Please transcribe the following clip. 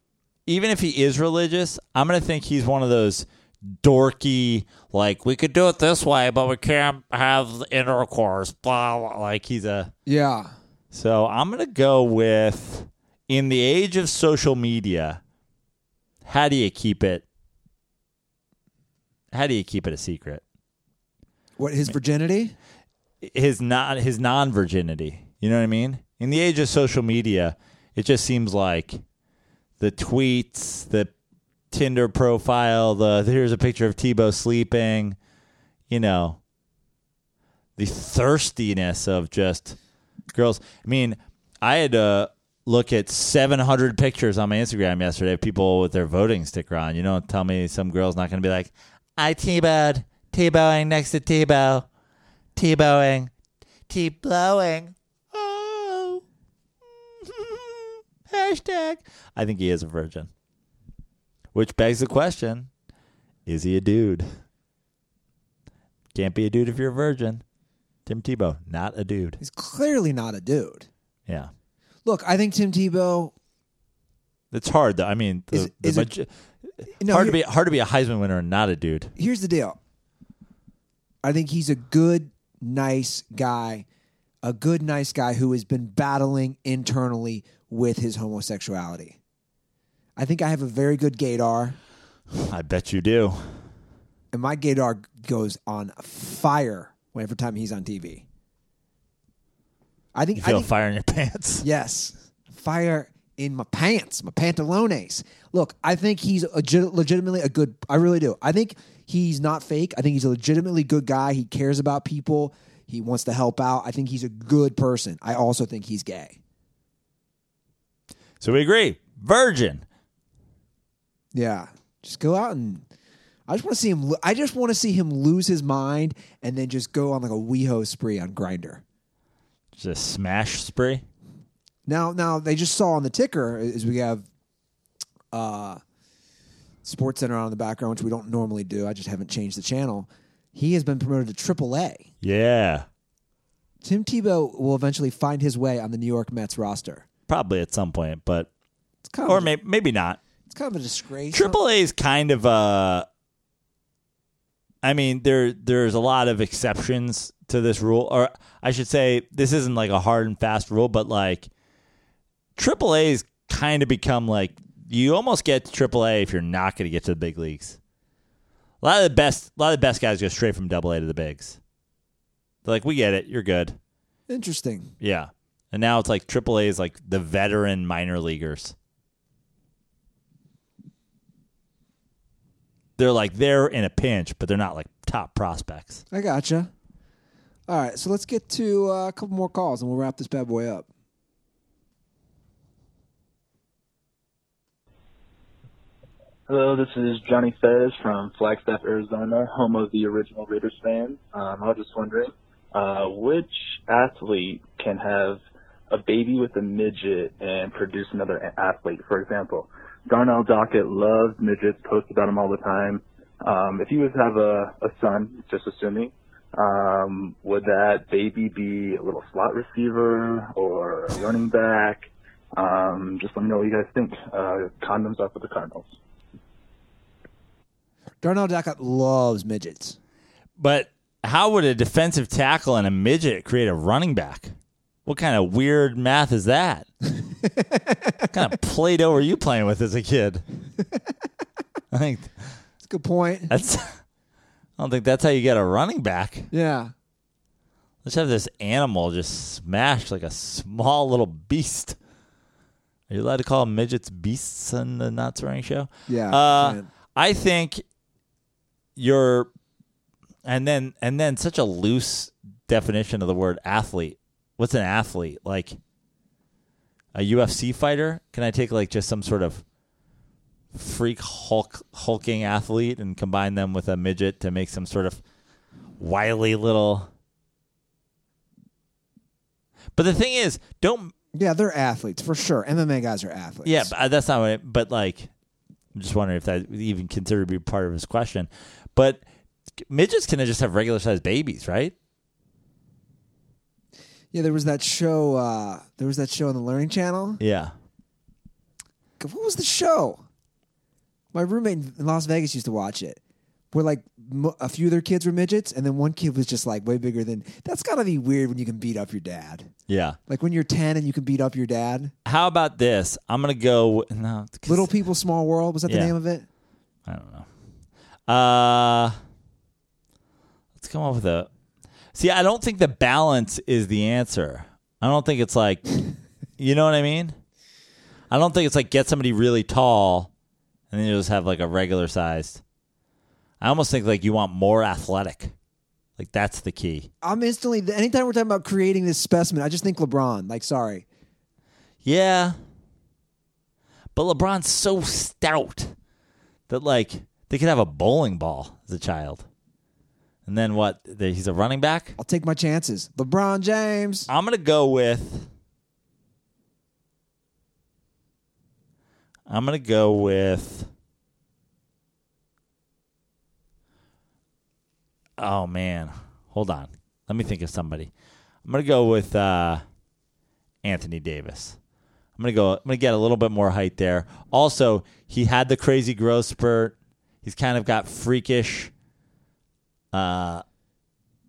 even if he is religious, I'm going to think he's one of those dorky, like, we could do it this way, but we can't have intercourse, blah, blah. Like, he's a. Yeah. So I'm going to go with in the age of social media, how do you keep it? How do you keep it a secret? What his virginity? his not his non virginity. You know what I mean? In the age of social media, it just seems like the tweets, the Tinder profile, the here's a picture of Tebow sleeping, you know, the thirstiness of just girls. I mean, I had to look at 700 pictures on my Instagram yesterday of people with their voting sticker on. You don't tell me some girl's not going to be like, I T-bowed, T-bowing next to Tebow. T-bowing. T-blowing. Oh. Hashtag. I think he is a virgin. Which begs the question, is he a dude? Can't be a dude if you're a virgin. Tim Tebow, not a dude. He's clearly not a dude. Yeah. Look, I think Tim Tebow. It's hard though. I mean, the, Is- the is it- No, hard to be hard to be a Heisman winner and not a dude. here's the deal. I think he's a good, nice guy, a good, nice guy who has been battling internally with his homosexuality. I think I have a very good gaydar, I bet you do. and my gaydar goes on fire whenever time he's on TV. I think You I feel think, fire in your pants. Yes. Fire in my pants, my pantalones. Look, I think he's a, legitimately a good. I really do. I think he's not fake. I think he's a legitimately good guy. He cares about people. He wants to help out. I think he's a good person. I also think he's gay. So we agree. Virgin. Yeah. Just go out and. I just want to see him. lo- I just want to see him lose his mind and then just go on like a WeHo spree on Grindr. Just smash spree. Now, now they just saw on the ticker is we have uh, Sports Center on in the background, which we don't normally do. I just haven't changed the channel. He has been promoted to AAA. Yeah. Tim Tebow will eventually find his way on the New York Mets roster. Probably at some point, but It's kind or of maybe maybe not. it's kind of a disgrace. Triple A is kind of a. I mean, there there's a lot of exceptions to this rule, or I should say, this isn't like a hard and fast rule, but like Triple A's kind of become like you almost get to Triple A if you're not going to get to the big leagues. A lot of the best, a lot of the best guys go straight from Double A to the bigs. They're like, we get it, you're good, Interesting. yeah. And now it's like AAA is like the veteran minor leaguers. They're like they're in a pinch, but they're not like top prospects. I gotcha. All right, so let's get to uh, a couple more calls and we'll wrap this bad boy up. Hello, this is Johnny Fez from Flagstaff, Arizona, home of the original Raiders fan. Um, I was just wondering, uh, which athlete can have a baby with a midget and produce another athlete? For example, Darnell Dockett loves midgets, posts about them all the time. Um, if he was to have a, a son, just assuming, um, would that baby be a little slot receiver or a running back? Um, just let me know what you guys think. Uh, condoms are for the Cardinals. Darnell Dockett loves midgets. But how would a defensive tackle and a midget create a running back? What kind of weird math is that? what kind of Play-Doh were you playing with as a kid? I think That's a good point. that's I don't think that's how you get a running back. Yeah. Let's have this animal just smashed like a small little beast. Are you allowed to call midgets beasts on the Not Swearing Show? Yeah, Uh. I think you're, and then and then such a loose definition of the word athlete. What's an athlete? Like a UFC fighter? Can I take like just some sort of freak hulk hulking athlete and combine them with a midget to make some sort of wily little? But the thing is, don't Yeah, they're athletes for sure. MMA guys are athletes. yeah, but uh, that's not what. It, but like, I'm just wondering if that even considered to be part of his question. But midgets can just have regular sized babies, right? Yeah, there was that show. Uh, there was that show on the Learning Channel. Yeah. What was the show? My roommate in Las Vegas used to watch it. Where like mo- a few of their kids were midgets, and then one kid was just like way bigger than. That's gotta be weird when you can beat up your dad. Yeah. Like when you're ten and you can beat up your dad. How about this? I'm gonna go. No, 'cause- Little People, Small World. Was that the Yeah. name of it? I don't know. Uh, let's come up with a. See, I don't think the balance is the answer. I don't think it's like, you know what I mean. I don't think it's like get somebody really tall, and then you just have like a regular sized. I almost think like you want more athletic. Like that's the key. I'm instantly. Anytime we're talking about creating this specimen, I just think LeBron. Like, sorry, Yeah. But LeBron's so stout that like they could have a bowling ball as a child. And then what? The- He's a running back? I'll take my chances. LeBron James. I'm going to go with I'm going to go with Oh man. Hold on. Let me think of somebody. I'm going to go with uh Anthony Davis. I'm gonna go. I'm gonna get a little bit more height there. Also, he had the crazy growth spurt. He's kind of got freakish, uh,